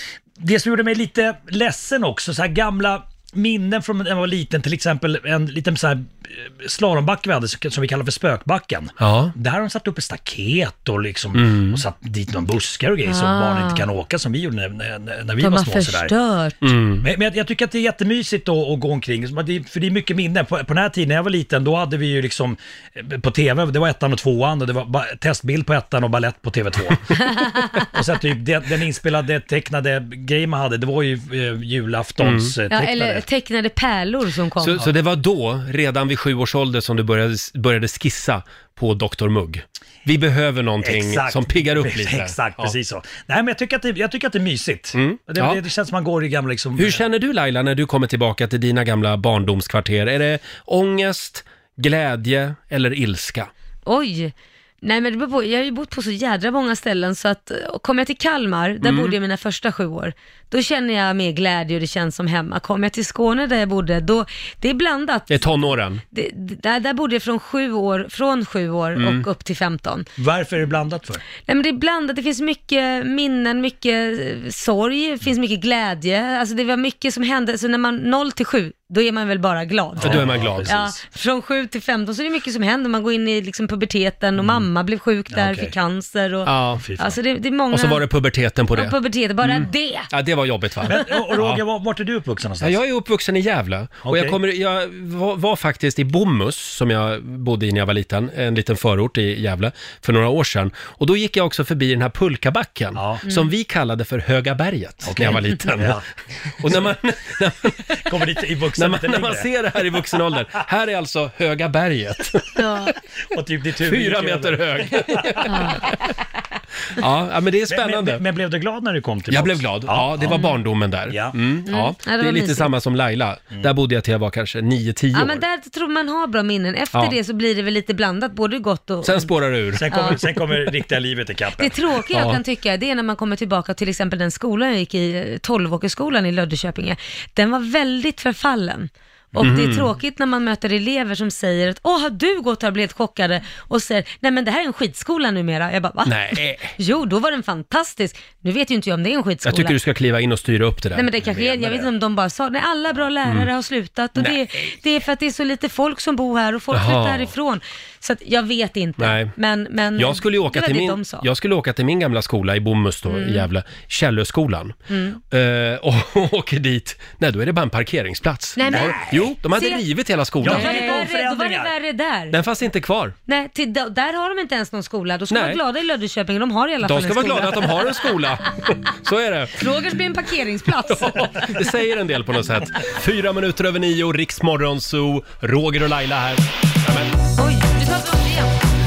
det som gjorde mig lite ledsen också, så här gamla minnen från när jag var liten, till exempel en liten så här eh, slalombacke vi hade som vi kallar för spökbacken. Ja. Där har de satt upp ett staket och, liksom, Mm. och satt dit någon buskar och grejer som Ah. barn inte kan åka som vi gjorde när, när, när vi De var har små. sådär. förstört. Mm. Men, men jag, jag tycker att det är jättemysigt att, att gå omkring, som att det- för det är mycket minnen. På, på den här tiden när jag var liten, då hade vi ju liksom eh, på TV, det var ettan och tvåan och det var ba, testbild på ettan och ballett på TV2. och sen typ det, den inspelade tecknade grejen man hade, det var ju eh, julaftons Mm. mm. Ja, tecknade. eller tecknade pärlor som kom. Så, så det var då, redan vid sju års ålder, som du började, började skissa på Dr. Mugg. Vi behöver någonting som piggar upp lite. Exakt, Ja. Mm. precis så. Nej men jag tycker att det, jag tycker att det är mysigt. Det, Ja. det, det känns som man går i gamla liksom... Hur känner du Laila när du kommer tillbaka till dina gamla barndomskvarter? Är det ångest, glädje eller ilska? Oj! Nej men det beror på, jag har ju bott på så jädra många ställen så att och kommer jag till Kalmar, där Mm. bodde jag mina första sju år, då känner jag mer glädje och det känns som hemma. Kommer jag till Skåne där jag bodde, då, det är blandat. Det är tonåren. Det, det- där, där bodde jag från sju år, från sju år Mm. och upp till 15. Varför är det blandat för? Nej men det är blandat, det finns mycket minnen, mycket eh, sorg, det finns mycket glädje. Alltså det var mycket som hände, så när man 0 till 7, då är man väl bara glad. Ja, då är man glad. Ja, precis. från 7 till 15 så är det mycket som händer, man går in i liksom puberteten och mamma blev sjuk där, Mm. okej. fick cancer och... Ja, fy fan. alltså det, det är många... Och så var det puberteten på Ja, det. puberteten, bara Mm. det! Ja, det var jobbigt va? Men, och, och Roger, Ja. var- vart är du uppvuxen Ja, någonstans? jag är uppvuxen i Gävle och jag, Okej. kommer, jag var, var faktiskt i Bomhus som jag bodde i när jag var liten, en liten förort i Gävle, för några år sedan. Och då gick jag också förbi den här pulkabacken som Mm. vi kallade för Höga berget när jag var liten. Ja. Och när man, Kommer dit i vuxen när man, lite när man längre. ser det här i vuxen ålder, här är alltså Höga berget, Och typ ditt huvud fyra gick meter över. hög. Ja, ja, men det är Men, spännande. men, men blev du glad när du kom tillbaka? Jag blev glad. Ja, det var barndomen där. Ja. Mm, ja. Ja, Det det var är lite mysigt. samma som Laila. Där bodde jag till jag var kanske 9-10 Ja år. men där tror man har bra minnen, efter Ja. det så blir det väl lite blandat, både gott och... Sen spårar det ur. Sen kommer, Ja. sen kommer riktiga livet ikapp. Det tråkiga jag Ja. kan tycka, det är när man kommer tillbaka till exempel den skolan jag gick i, eh, Tolvåkersskolan i Löddeköpinge. Den var väldigt förfallen. Och det Mhm. är tråkigt när man möter elever som säger att åh, har du gått här och blivit chockade? Och säger, nej men det här är en skitskola numera. Jag bara, va? Nej. Jo, då var den fantastisk. Nu vet ju inte jag om det är en skitskola. Jag tycker du ska kliva in och styra upp det där. Nej men det kanske är, jag vet inte om de bara sa, nej alla bra lärare Mm. har slutat och det, det är för att det är så lite folk som bor här och folk Jaha. flyttar härifrån. Så att jag vet inte. Nej. Men, men jag skulle, ju det åka var till det min, de sa. jag skulle åka till min gamla skola i Bomhus då, Mm. i Gävle, Källöskolan. Mm. Eh, och åker dit, nej då är det bara en parkeringsplats. Nej, men- Ja. Jo, de hade Se- rivit hela skolan. Då var det värre, då var det värre där. Eh, Den fanns inte kvar. Nej, till, då- där har de inte ens någon skola. Då ska Nej. vara glada i Löddeköping, de har i alla De fall ska en vara skola. glada att de har en skola. Så är det. Rogers blir en parkeringsplats. Det säger en del på något sätt. Fyra minuter över nio, Riksmorgon Zoo, Roger och Laila här. Nämen. Oj, du tar upp igen.